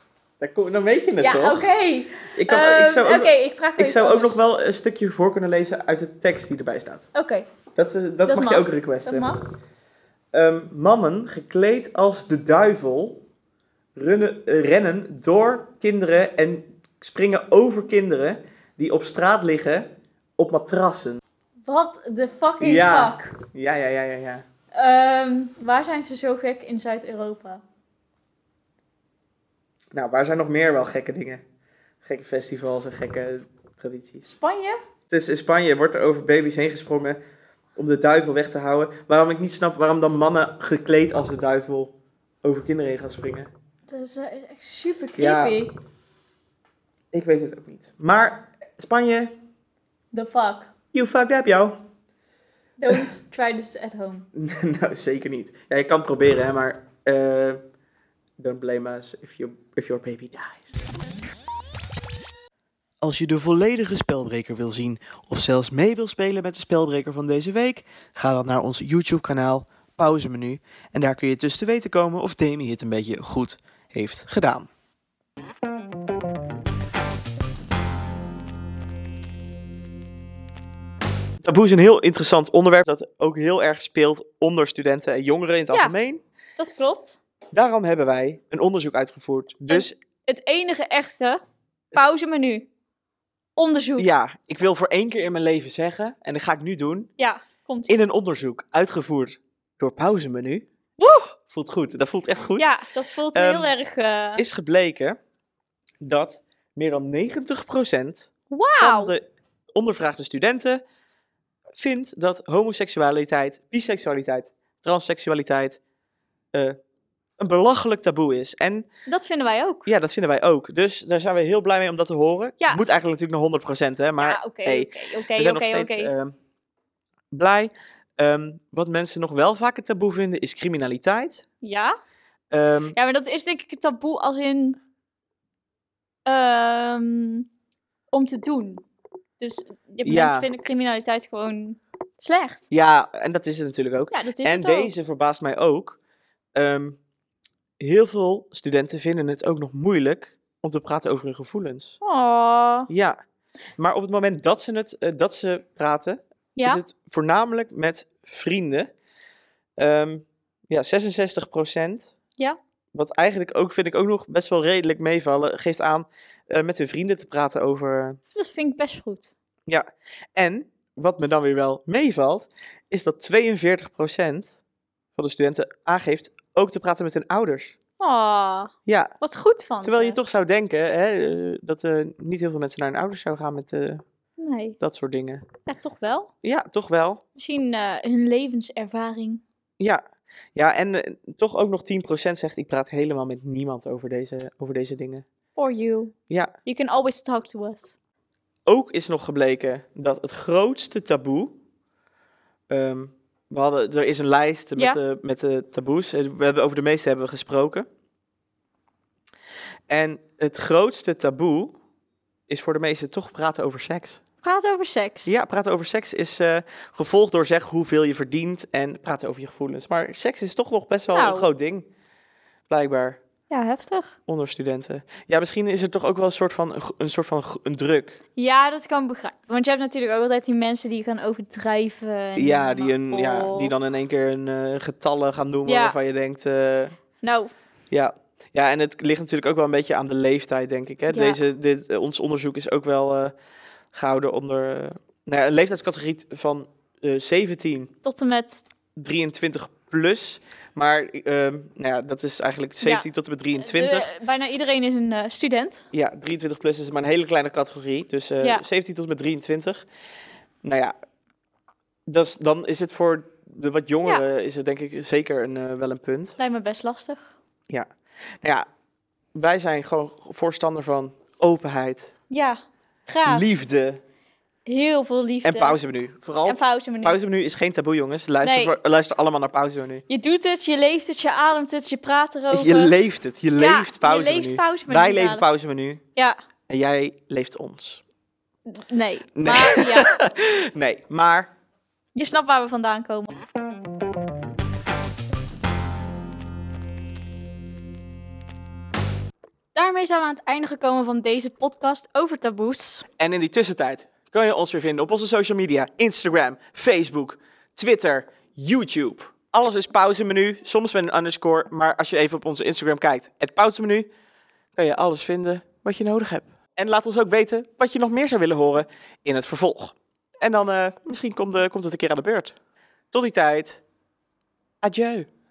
Daar kom, dan weet je het, ja, toch? oké. Ik, kan, Ehm, ik zou, ook, Oké, ik vraag wel ik iets zou ook nog anders. wel een stukje voor kunnen lezen uit de tekst die erbij staat. Oké, Dat, eh, dat, Dat mag, mag. je ook dat requesten. mag. Ehm, mannen gekleed als de duivel runnen, eh, rennen door kinderen en springen over kinderen die op straat liggen op matrassen. Wat de fucking Ja. fuck? Ja, ja, ja, ja, ja. Ehm, waar zijn ze zo gek in Zuid-Europa? Nou, waar zijn nog meer wel gekke dingen? Gekke festivals en gekke tradities. Spanje? Het is in Spanje wordt er over baby's heen gesprongen om de duivel weg te houden. Waarom ik niet snap waarom dan mannen gekleed als de duivel over kinderen heen gaan springen. Dat is eh, is echt super Ja. creepy. Ik weet het ook niet. Maar Spanje, The fuck? you fucked up jou. Don't try this at home. nou, zeker niet. Ja, je kan het proberen, hè, maar eh, don't blame us if, you, if your baby dies. Als je de volledige spelbreker wil zien of zelfs mee wil spelen met de spelbreker van deze week, ga dan naar ons YouTube kanaal pauzemenu en daar kun je tussen te weten komen of Demi het een beetje goed heeft gedaan. Taboe is een heel interessant onderwerp dat ook heel erg speelt onder studenten en jongeren in het Ja. algemeen. Dat klopt. Daarom hebben wij een onderzoek uitgevoerd. Dus Het enige echte pauzemenu. Onderzoek. Ja. ja, ik wil voor één keer in mijn leven zeggen, en dat ga ik nu doen, komt in een onderzoek uitgevoerd door pauzemenu. Voelt goed, dat voelt echt goed. Ja, dat voelt Ehm, heel erg... eh, Is gebleken dat meer dan 90% van Wauw! de ondervraagde studenten vindt dat homoseksualiteit, biseksualiteit, transseksualiteit eh, een belachelijk taboe is. En Dat vinden wij ook. ja, dat vinden wij ook. Dus daar zijn we heel blij mee om dat te horen. Ja. Het moet eigenlijk natuurlijk naar 100%, hè, maar ja, oké, hey, oké, oké, we zijn oké, nog steeds oké. ehm, blij. Ehm, wat mensen nog wel vaak een taboe vinden is criminaliteit. Ja? Ehm, Ja, maar dat is denk ik een taboe als in... ehm, om te doen. Dus je- Ja. mensen vinden criminaliteit gewoon slecht. ja, en dat is het natuurlijk ook. Ja, dat is en het ook. deze verbaast mij ook. Ehm, heel veel studenten vinden het ook nog moeilijk om te praten over hun gevoelens. Oh, Ja, maar op het moment dat ze, het, eh, dat ze praten, ja? is het voornamelijk met vrienden. Ehm, ja, 66 procent. Ja. Wat eigenlijk ook, vind ik ook nog best wel redelijk meevallen, geeft aan eh, met hun vrienden te praten over. eh, Dat vind ik best goed. En wat me dan weer wel meevalt, is dat 42 procent van de studenten aangeeft ook te praten met hun ouders. Oh, Ja, wat goed van Ah. terwijl je ze. toch zou denken hè, eh, dat eh, niet heel veel mensen naar hun ouders zouden gaan met eh, Nee, dat soort dingen. ja, toch wel. Ja, toch wel. Misschien eh, hun levenservaring. Ja, ja en eh, toch ook nog 10% zegt ik praat helemaal met niemand over deze, over deze dingen. For you. Ja, You can always talk to us. ook is nog gebleken dat het grootste taboe. ehm, we hadden, er is een lijst met, Ja. de, met de taboes. Eh, We hebben, over de meeste hebben we gesproken. En het grootste taboe is voor de meesten toch praten over seks. Praat over seks. Ja, praten over seks is eh, gevolgd door zeg hoeveel je verdient en praten over je gevoelens. Maar seks is toch nog best wel Nou. een groot ding, blijkbaar. Ja, heftig. onder studenten. Ja, misschien is er toch ook wel een soort van, een gro- een soort van gro- een druk. Ja, dat kan begrijpen. Want je hebt natuurlijk ook altijd die mensen die gaan overdrijven. en Ja, helemaal- die, een, ja, Oh. die dan in één keer een eh, getallen gaan noemen Ja. waarvan je denkt... eh, Nou, ja. ja, en het ligt natuurlijk ook wel een beetje aan de leeftijd, denk ik. Hè? Ja. Deze, dit, eh, ons onderzoek is ook wel eh, gehouden onder eh, nou ja, een leeftijdscategorie van eh 17, tot en met... 23 plus. Maar ehm, nou ja, dat is eigenlijk 17 tot en met 23. De- bijna iedereen is een eh, student. Ja, 23 plus is maar een hele kleine categorie. Dus eh, Ja. 17 tot en met 23. Nou ja, dat is- dan is het voor de wat jongeren is het denk ik zeker een, eh, wel een punt. Lijkt me best lastig. Ja. Nou ja, wij zijn gewoon voorstander van openheid, Ja, graag. liefde Heel veel liefde. en pauzemenu. Vooral En pauzemenu. pauzemenu is geen taboe, jongens. Luister, Nee. voor- luister allemaal naar pauzemenu. Je doet het, je leeft het, je ademt het, je praat erover. Je leeft het. Je Ja, leeft pauzemenu. Je leeft pauzemenu. Wij leven inderdaad. pauzemenu Ja, en jij leeft ons. nee. Maar ja, Nee, maar je snapt waar we vandaan komen. Daarmee zijn we aan het einde gekomen van deze podcast over taboes. En in die tussentijd kan je ons weer vinden op onze social media: Instagram, Facebook, Twitter, YouTube. Alles is pauzemenu, soms met een underscore. Maar als je even op onze Instagram kijkt, het pauzemenu, kan je alles vinden wat je nodig hebt. En laat ons ook weten wat je nog meer zou willen horen in het vervolg. En dan eh, misschien komt, eh, komt het een keer aan de beurt. Tot die tijd. Adieu.